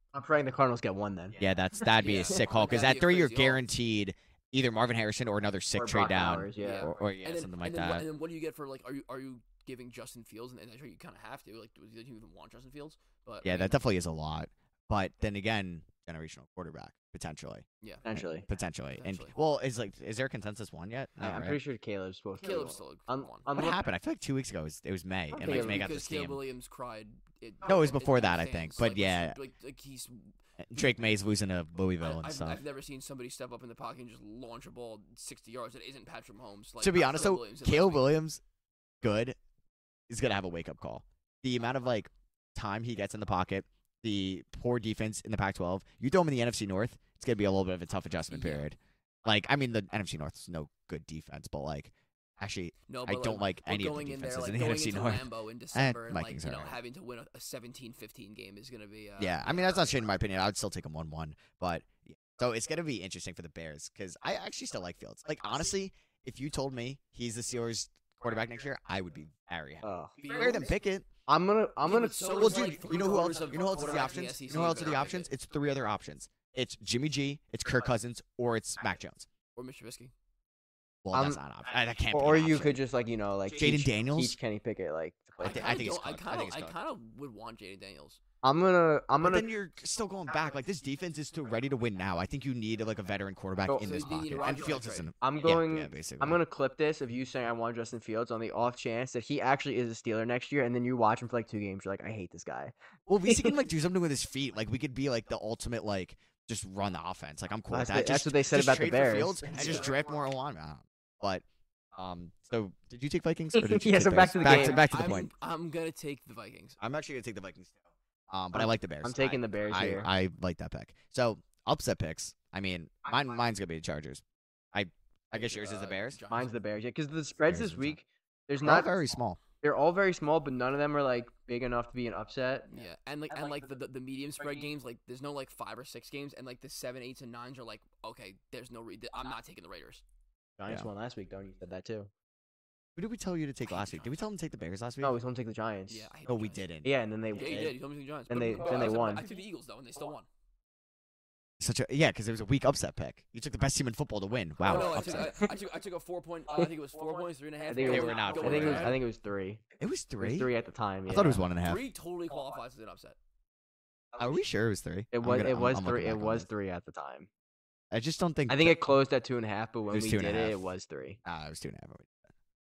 I'm praying the Cardinals get one then. Yeah, that's that'd be Yeah. a sick haul because at That'd be a three you're crazy haul. guaranteed either Marvin Harrison or another sick Or trade Brock down, Bowers, yeah. or, or yeah, and then, something like and then, that. What, and then what do you get for like? Are you are you giving Justin Fields? And, and I'm sure you kind of have to. Like, do do you even want Justin Fields? But I yeah, mean, that definitely is a lot. But then again, generational quarterback potentially, Potentially. potentially, Potentially. and well, is like is there a consensus one yet? I- No, I'm right? pretty sure Caleb's supposed to. be Caleb's one. still Un- one. What unlo- happened? I feel like two weeks ago it was it was May, don't and think like it May was got the because Caleb steam. Williams cried. It, No, it was it's- before it that, I think, stands, but like, yeah. Like, like he's. Drake May's losing to I, Louisville and I've, stuff. I've never seen somebody step up in the pocket and just launch a ball sixty yards that isn't Patrick Mahomes. Like, to be not honest, though, Caleb Williams. did last Caleb week. Williams, good, is gonna have a wake up call. The amount of like time he gets in the pocket, the poor defense in the Pac-12. You throw him in the NFC North, it's gonna be a little bit of a tough adjustment Yeah. period. Like, I mean, the NFC North's no good defense, but like, actually, No, I but, don't like we're any of the going in there, defenses like, in the going NFC into North. Lambeau in December and like Eh, Vikings you are know alright. having to win a, a 17-15 game is going to be. Uh, yeah, I mean, that's not changing my opinion. I would still take him one-one, but yeah. so it's gonna be interesting for the Bears because I actually still like Fields. Like, honestly, if you told me he's the Steelers quarterback next year, I would be very happy. Oh, Better than Pickett. I'm gonna I'm Yeah, gonna but so well, was, dude, like, you know who three-quarters else? of You know who else is the quarterbacks in the E options? You SEC know who else that are the are options? picked. It's three other options. It's Jimmy G, it's Kirk Cousins, or it's Mac Jones. or Mitch Trubisky. Well, I'm- that's not an option. That can't be. or, Um, or an you option. could just like you know like Jaden teach, Daniels. teach Kenny Pickett like to play. I, thi- think I think it's I cooked. I kind think of, it's I cooked. kind of would want Jaden Daniels. I'm gonna I'm But gonna then you're still going back. Like this defense is too ready to win now. I think you need like a veteran quarterback So- in So this you need pocket. a And Rodgers Fields trade. isn't. I'm yeah, going Yeah, basically. I'm gonna clip this of you saying I want Justin Fields on the off chance that he actually is a Steeler next year, and then you watch him for like two games. You're like, I hate this guy. Well, we can like do something with his feet. Like we could be like the ultimate like just run the offense. Like I'm cool That's with that. the- that's Just- what they said just about trade the for Bears. Fields and just draft more alignment. Uh, But um, so did you take Vikings? Or did you Yeah, take so back Bears? to the back game. To, back to the I'm, point. I'm gonna take the Vikings. I'm actually gonna take the Vikings too. Um, but i I'm- like the Bears. I'm taking the Bears I, here. I like that pick. So upset picks. I mean, mine, mine's gonna be the Chargers. I I guess yours is the Uh, Bears. Giants. Mine's the Bears, yeah, because the spreads Bears this are tough. week, there's Not not very small. they're all very small, but none of them are like big enough to be an upset. Yeah, and like and like the the, the medium spread games, like there's no like five or six games, and like the seven, eights, and nines are like okay, there's no re- th- I'm not taking the Raiders. Giants Yeah. won last week, don't you? Said that too. Who did we tell you to take I hate last week? Did we tell them to take the Bears last week? No, we told him to take the Giants. Yeah, I hate No, the we Giants. didn't. Yeah, and then they Yeah, you Oh, did. did. You told me to take the Giants, And but- they- but then I they took- won. I took the Eagles though, and they still won. Such a yeah, because it was a weak upset pick. You took the best team in football to win. Wow, Oh, no, I took, upset. I, I took I took a four point. Uh, I think it was four points, three and a half. I think it and They was, then were not go I think it was. back. I think it was three. it was It was three. three at the time. I thought it was yeah. one and a half. three totally qualifies as an upset. Are we sure it was three? It I'm was. gonna- It I'm- was I'm looking three. It back on was this. three at the time. I just don't think. I think it closed at two and a half, but when was we two and did a it, it half. was three. Ah, it was two and a half.